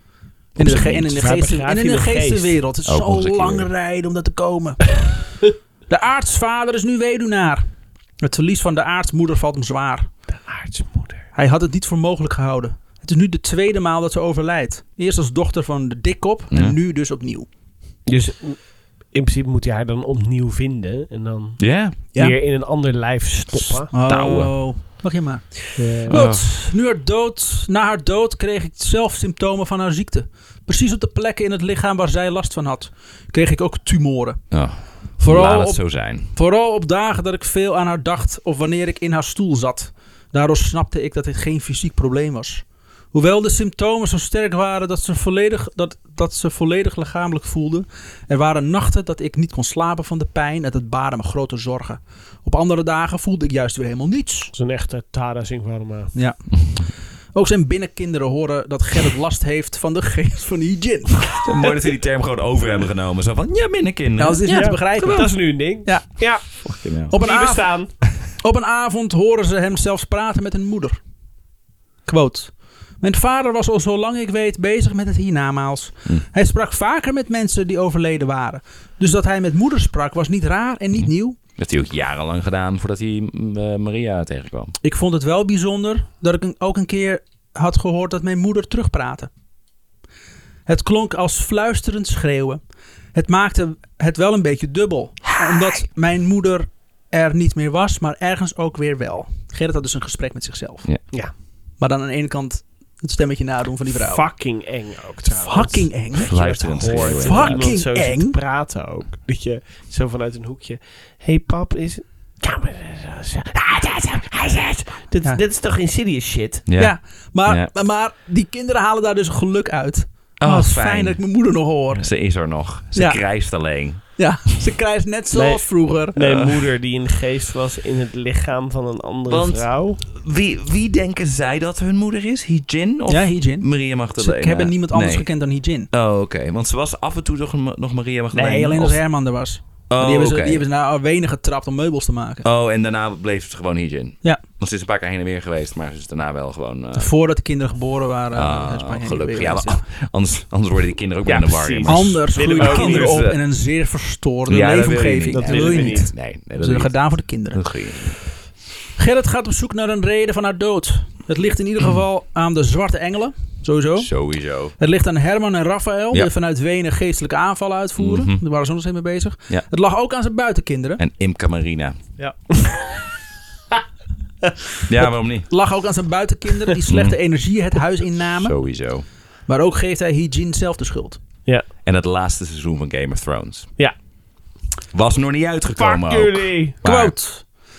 in de, zich ge- niet. en in de, Waar geesten, begraaf en in je de de geest? geestenwereld. Het is Ook nog eens zo'n een keer. lange rijden om dat te komen. de aartsvader is nu weduwnaar. Het verlies van de aartsmoeder valt hem zwaar. De aartsmoeder. Hij had het niet voor mogelijk gehouden. Het is nu de tweede maal dat ze overlijdt. Eerst als dochter van de dikkop Ja. en nu dus opnieuw. Dus in principe moet je haar dan opnieuw vinden. En dan Ja. Ja. weer in een ander lijf stoppen. Touwen. Oh, mag je maar. Eh, Oh. Goed, nu haar dood, na haar dood kreeg ik zelf symptomen van haar ziekte. Precies op de plekken in het lichaam waar zij last van had, kreeg ik ook tumoren. Oh, laat Vooral het op zo zijn. Vooral op dagen dat ik veel aan haar dacht of wanneer ik in haar stoel zat. Daardoor snapte ik dat dit geen fysiek probleem was. Hoewel de symptomen zo sterk waren dat ze volledig, dat, dat ze volledig lichamelijk voelde, er waren nachten dat ik niet kon slapen van de pijn en het baarde me grote zorgen. Op andere dagen voelde ik juist weer helemaal niets. Dat is een echte Tara Singh Varma. Ja. Ook zijn binnenkinderen horen dat Gerrit last heeft van de geest van Hijin. Mooi dat ze die term gewoon over hebben genomen. Zo van, ja, Nou, dat minnekind. is niet Ja, te begrijpen. Dat is nu een ding. Ja. Ja, Op een, die avond, bestaan. Op een avond horen ze hem zelfs praten met een moeder. Quote. Mijn vader was al zolang ik weet bezig met het hiernamaals. Hij sprak vaker met mensen die overleden waren. Dus dat hij met moeder sprak was niet raar en niet nieuw. Dat heeft hij ook jarenlang gedaan voordat hij mm, eh, Maria tegenkwam. Ik vond het wel bijzonder dat ik een- ook een keer had gehoord dat mijn moeder terugpraatte. Het klonk als fluisterend schreeuwen. Het maakte het wel een beetje dubbel. Omdat mijn moeder er niet meer was, maar ergens ook weer wel. Gerrit had dus een gesprek met zichzelf. Ja. Maar dan aan de ene kant het stemmetje nadoen van die vrouw. Fucking eng ook trouwens. Fucking eng. Fluisterend schreeuwen. Fuck. Fucking Fucking iemand zo zit eng. te praten ook. Dat je zo vanuit een hoekje... hey, pap, is... Ja, maar dat is- Ah, dat is- hij zegt- Dit Ja. dit is toch insidious shit? Ja, maar, Ja. Maar, maar die kinderen halen daar dus geluk uit. Oh, wat fijn. fijn. dat ik mijn moeder nog hoor. Oh, Ze is er nog. Ze Ja. krijgt alleen. Ja, ze krijgt net zoals Nee. vroeger. Mijn Eh. moeder die een geest was in het lichaam van een andere Want- vrouw. Wie, wie denken zij dat hun moeder is? Hijin of ja, Hijin. Maria Magdalena? Ze hebben niemand anders Nee. gekend dan Hijin. Oh, oké. Want ze was af en toe toch een- nog Maria Magdalena? Nee, alleen of- als Herman er was. Oh, die, hebben ze, oké. die hebben ze naar Wenen getrapt om meubels te maken. Oh, en daarna bleef het gewoon Hijin? Ja. Want ze is een paar keer heen en weer geweest, maar ze is daarna wel gewoon... eh, Voordat de kinderen geboren waren. ah, eh, is Spanje gelukkig. weer Ja, geweest, maar anders, anders worden die kinderen ook Ja, weer in de war. precies. immers. Anders Willen we groeien de ook kinderen niet. op in een zeer verstoorde Ja, dat wil je leefomgeving. niet. Dat wil je niet. Nee, Ze nee, dat wil hebben je niet. gedaan voor de kinderen. Dat wil je niet. Gerrit gaat op zoek naar een reden van haar dood. Het ligt in ieder geval aan de zwarte engelen, sowieso. Sowieso. Het ligt aan Herman en Raphaël, Ja. die vanuit Wenen geestelijke aanvallen uitvoeren. Mhm. Daar waren ze nog steeds mee bezig. Ja. Het lag ook aan zijn buitenkinderen. En Imca Marina. Ja. Ja, waarom niet? Het lag ook aan zijn buitenkinderen, Mhm. die slechte energie het huis innamen. Sowieso. Maar ook geeft hij Hijin zelf de schuld. Ja. En het laatste seizoen van Game of Thrones. Ja. Was nog niet uitgekomen Fuck ook. jullie! Maar- Quote.